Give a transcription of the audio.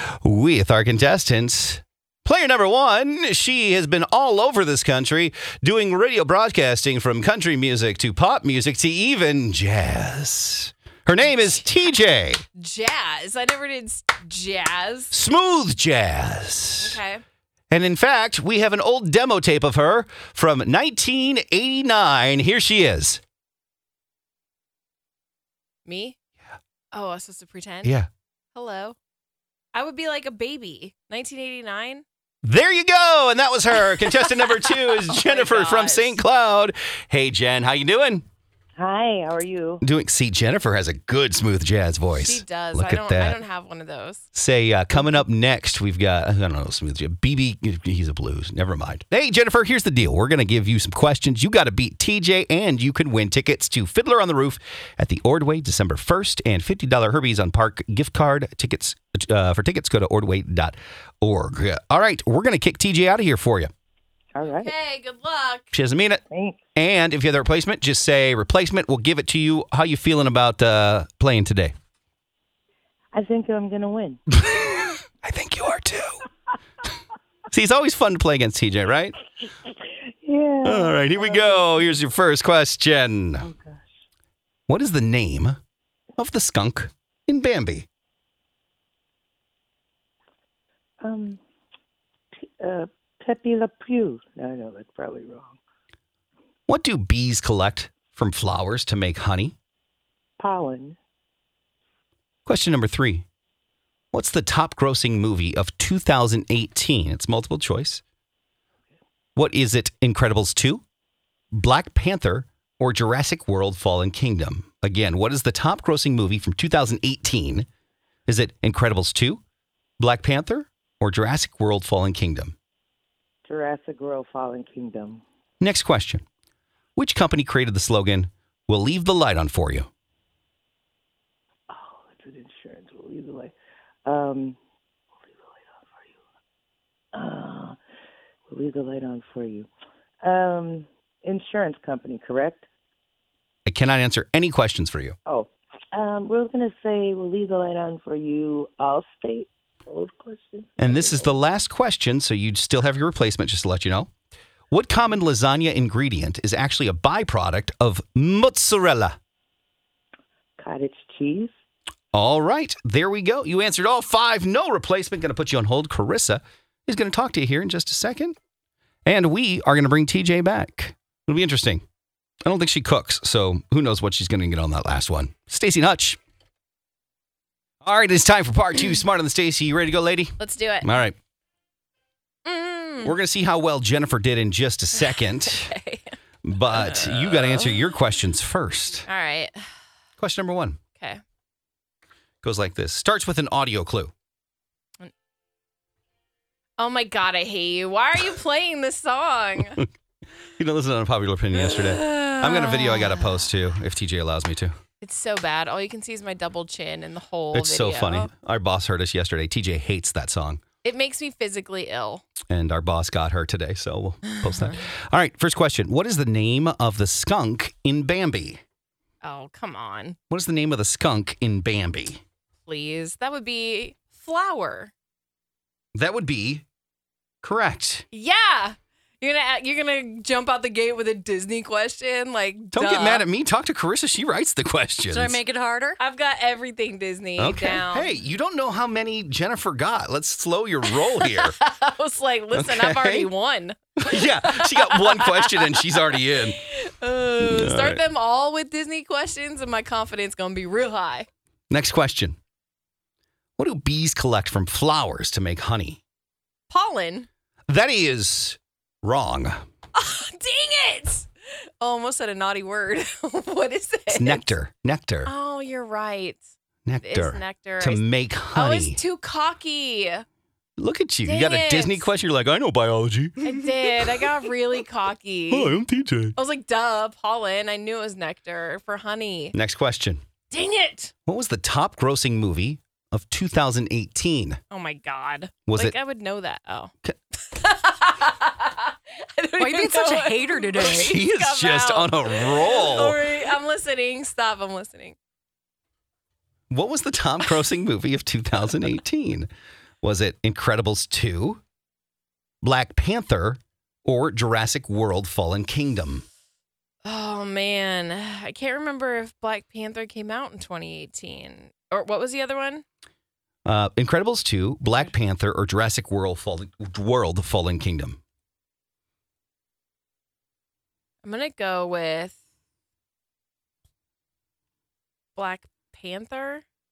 with our contestants. Player number one, she has been all over this country doing radio broadcasting from country music to pop music to even jazz. Her name is TJ, Jazz. I never did s- jazz. smooth jazz. Okay. And in fact, we have an old demo tape of her from 1989. Here she is. Me? Oh, I was supposed to pretend? Yeah. Hello. I would be like a baby. 1989? There you go. And that was her. Contestant number 2 is Oh my Jennifer from gosh. St. Cloud. Hey Jen, how you doing? Hi, how are you? Doing See Jennifer has a good smooth jazz voice. She does. Look I at don't that. I don't have one of those. Say uh, coming up next, we've got I don't know smooth jazz. BB he's a blues. Never mind. Hey Jennifer, here's the deal. We're going to give you some questions. You got to beat TJ and you can win tickets to Fiddler on the Roof at the Ordway December 1st and $50 Herbies on Park gift card tickets uh, for tickets go to ordway.org. All right, we're going to kick TJ out of here for you. All right, Hey, good luck. She doesn't mean it. thanks. And if you have the replacement, just say replacement. We'll give it to you. How you feeling about uh, playing today? I think I'm gonna win. I think you are too. See, it's always fun to play against TJ, right? Yeah. All right, here we go. Here's your first question. Oh gosh, What is the name of the skunk in Bambi? um, P- uh, Pepe Le Pew. No, no, that's probably wrong. What do bees collect from flowers to make honey? Pollen. Question number three. What's the top grossing movie of 2018? It's multiple choice. What is it, Incredibles 2, Black Panther, or Jurassic World Fallen Kingdom? Again, what is the top grossing movie from 2018? Is it Incredibles 2, Black Panther, or Jurassic World Fallen Kingdom? Jurassic World: Fallen Kingdom. Next question Which company created the slogan, We'll leave the light on for you? Oh, it's an insurance. We'll leave the light. Um, we'll leave the light on for you. Uh, we'll leave the light on for you. Um, insurance company, correct? I cannot answer any questions for you. Oh, um, we're gonna say we'll leave the light on for you. Allstate. Old question. And this is the last question, so you still have your replacement, just to let you know. What common lasagna ingredient is actually a byproduct of mozzarella? cottage cheese. All right, there we go. You answered all five. No replacement. Going to put you on hold. Carissa is going to talk to you here in just a second. And we are going to bring TJ back. It'll be interesting. I don't think she cooks, so who knows what she's going to get on that last one. Stacy Nutch. All right, it's time for part two. Smarter than Stacy. You ready to go, lady? Let's do it. All right. Mm. We're going to see how well Jennifer did in just a second, Okay. but you got to answer your questions first. All right. Question number one Okay. goes like this starts with an audio clue. Oh my god, I hate you. Why are you playing this song? You know, this is an unpopular opinion yesterday. I've got a video I got to post too, if TJ allows me to. It's so bad. All you can see is my double chin and the whole it's so video. funny. Our boss heard us yesterday. TJ hates that song, It makes me physically ill. and our boss got her today, so we'll post that. All right, first question What is the name of the skunk in Bambi? Oh, come on. What is the name of the skunk in Bambi? Please. That would be flower. That would be correct. Yeah. You're gonna you're gonna jump out the gate with a Disney question, like Don't get mad at me. Talk to Carissa. She writes the questions. Should I make it harder? I've got everything Disney Okay. down. Hey, you don't know how many Jennifer got. Let's slow your roll here. I was like, listen, I've Okay. already won. yeah, she got one question and she's already in. Uh, All start right. them all with Disney questions, and my confidence gonna be real high. Next question. What do bees collect from flowers to make honey? Pollen. That is wrong. Oh, dang it! Oh, Almost said a naughty word. what is it? It's nectar. Nectar. Oh, you're right. nectar. Oh, It's nectar. To I- make I was honey. too cocky. I Look at you. You got a Dang it. Disney question. You're like, I know biology. did. I got really cocky. Hi, I'm TJ. I was like, duh, pollen. I knew it was nectar for honey. Next question. Dang it. What was the top grossing movie of 2018? Oh my God. Was like, it- I would know that. Oh. I don't Why are you even being such know a what- hater today? She is Come just out. on a roll. All right, I'm listening. Stop. I'm listening. What was the Tom grossing movie of 2018? Was it Incredibles 2, Black Panther, or Jurassic World Fallen Kingdom? Oh man, I can't remember if Black Panther came out in 2018 or what was the other one? Uh, Incredibles 2, Black Panther, or Jurassic World Fallen, World Fallen Kingdom? I'm gonna go with Black Panther